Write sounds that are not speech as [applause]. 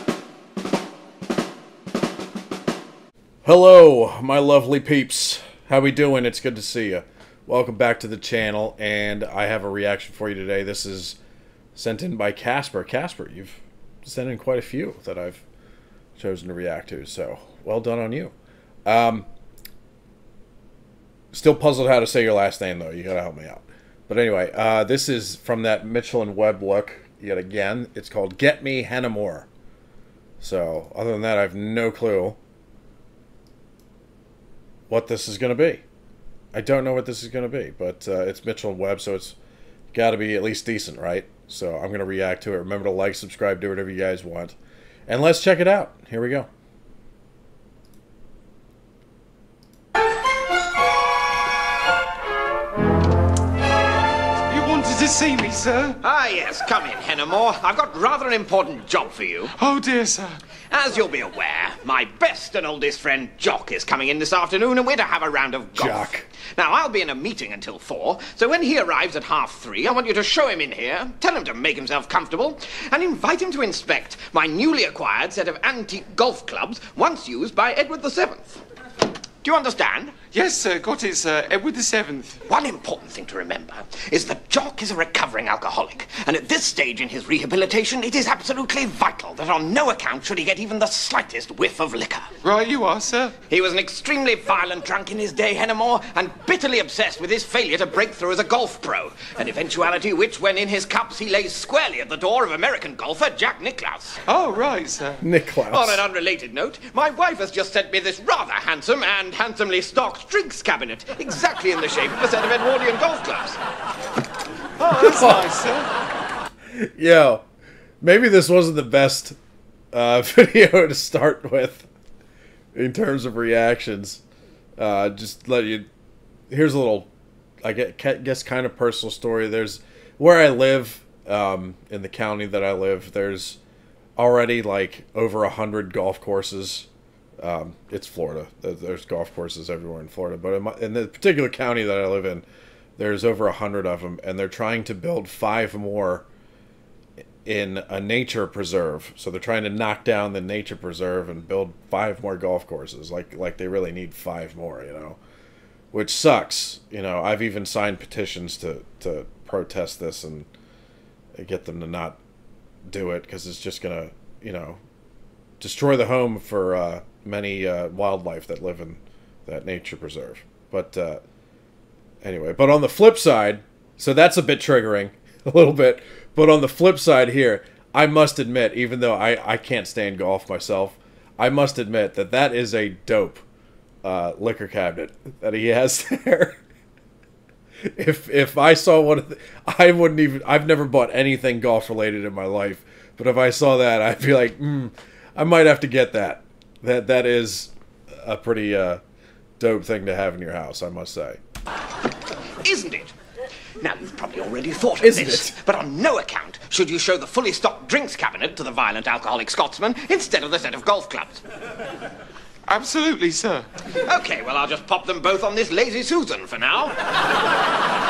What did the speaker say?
Hello, my lovely peeps. How we doing? It's good to see you. Welcome back to the channel, and I have a reaction for you today. This is sent in by Casper. Casper, you've sent in quite a few that I've chosen to react to, so well done on you. Um, still puzzled how to say your last name, though. You gotta help me out. But anyway, uh, this is from that Mitchell and Webb look yet again. It's called Get Me Hennimore." So, other than that, I have no clue what this is to be. I don't know what this is to be, but uh, it's Mitchell and Webb, so it's got to be at least decent, right? So I'm to react to it. Remember to like, subscribe, do whatever you guys want. And let's check it out. Here we go. To see me, sir? Ah, yes. Come in, Hennimore. I've got rather an important job for you. Oh, dear, sir. As you'll be aware, my best and oldest friend, Jock, is coming in this afternoon, and we're to have a round of golf. Jock. Now, I'll be in a meeting until four, so when he arrives at half three, I want you to show him in here, tell him to make himself comfortable, and invite him to inspect my newly acquired set of antique golf clubs, once used by Edward VII. Do you understand? Yes, sir. Got it, sir. Edward the Seventh. One important thing to remember is that Jock is a recovering alcoholic, and at this stage in his rehabilitation, it is absolutely vital that on no account should he get even the slightest whiff of liquor. Right, you are, sir. He was an extremely violent drunk in his day, Hennimore, and bitterly obsessed with his failure to break through as a golf pro, an eventuality which, when in his cups, he lays squarely at the door of American golfer Jack Nicklaus. Oh, right, sir. Nicklaus. On an unrelated note, my wife has just sent me this rather handsome and handsomely stocked drinks cabinet, exactly in the shape of a set of Edwardian golf clubs. Oh, that's [laughs] nice, sir. Yo, maybe this wasn't the best uh, [laughs] video to start with in terms of reactions. Uh, just let you. Here's a little, I guess, kind of personal story. There's where I live um, in the county that I live. There's already like over a hundred golf courses um, it's Florida. There's golf courses everywhere in Florida, but in, my, in the particular county that I live in, there's over a hundred of them, and they're trying to build five more in a nature preserve. So they're trying to knock down the nature preserve and build five more golf courses. Like like they really need five more, you know, which sucks. You know, I've even signed petitions to to protest this and get them to not do it because it's just gonna, you know, destroy the home for. Uh, many uh, wildlife that live in that nature preserve. But uh, anyway, but on the flip side, so that's a bit triggering, [laughs] a little bit. But on the flip side here, I must admit, even though I, I can't stand golf myself, I must admit that that is a dope uh, liquor cabinet that he has [laughs] there. if if I saw one, of I wouldn't even. I've never bought anything golf related in my life, but if I saw that, I'd be like, mm, I might have to get that that that is a pretty uh, dope thing to have in your house, I must say. Isn't it? Now, you've probably already thought of Isn't this, it? but on no account should you show the fully stocked drinks cabinet to the violent alcoholic Scotsman instead of the set of golf clubs. Absolutely, sir. Okay, well, I'll just pop them both on this lazy Susan for now.